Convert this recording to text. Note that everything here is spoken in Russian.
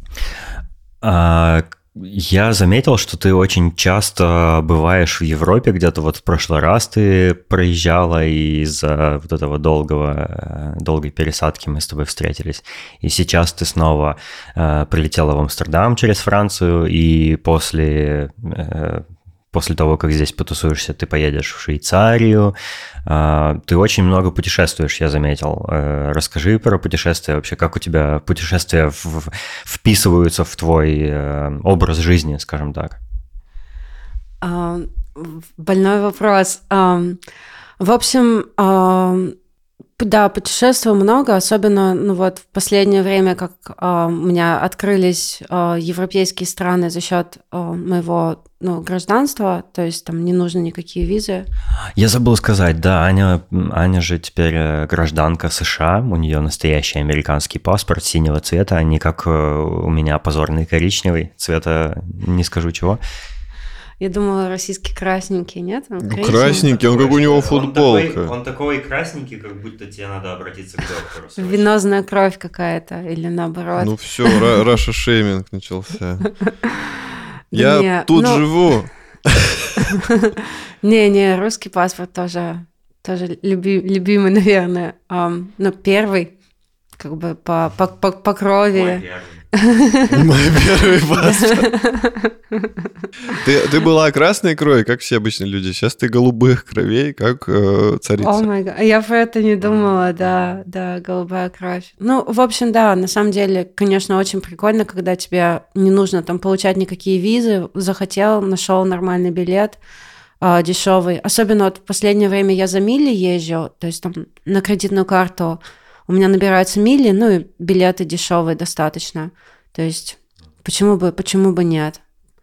А, я заметил, что ты очень часто бываешь в Европе, где-то вот в прошлый раз ты проезжала, и из-за вот этого долгого, долгой пересадки мы с тобой встретились. И сейчас ты снова э, прилетела в Амстердам через Францию, и после э, после того, как здесь потусуешься, ты поедешь в Швейцарию. А, ты очень много путешествуешь, я заметил. Э, расскажи про путешествия вообще, как у тебя путешествия вписываются в твой э, образ жизни, скажем так. А, больной вопрос. В общем, да, путешествую много, особенно ну вот в последнее время, как э, у меня открылись э, европейские страны за счет э, моего ну, гражданства, то есть там не нужны никакие визы. Я забыл сказать, да, Аня, Аня же теперь э, гражданка США, у нее настоящий американский паспорт синего цвета, а не как э, у меня позорный коричневый цвета, не скажу чего. Я думала, российский красненький, нет? Он ну, красненький, он как у него футболка. Он такой, он такой красненький, как будто тебе надо обратиться к доктору. Венозная кровь какая-то, или наоборот. Ну все, Раша шейминг начался. Я тут ну живу. Не-не, русский паспорт тоже, тоже любимый, наверное. Но первый, как бы по, по, по, по крови. Мой первый паспорт. Ты, ты была красной крови, как все обычные люди. Сейчас ты голубых кровей, как э, царица. О май Я про это не думала, да, да, голубая кровь. Ну, в общем, да, на самом деле, конечно, очень прикольно, когда тебе не нужно там получать никакие визы. Захотел, нашел нормальный билет э, дешевый. Особенно вот в последнее время я за мили езжу, то есть там на кредитную карту у меня набираются мили, ну и билеты дешевые достаточно. То есть почему бы, почему бы нет?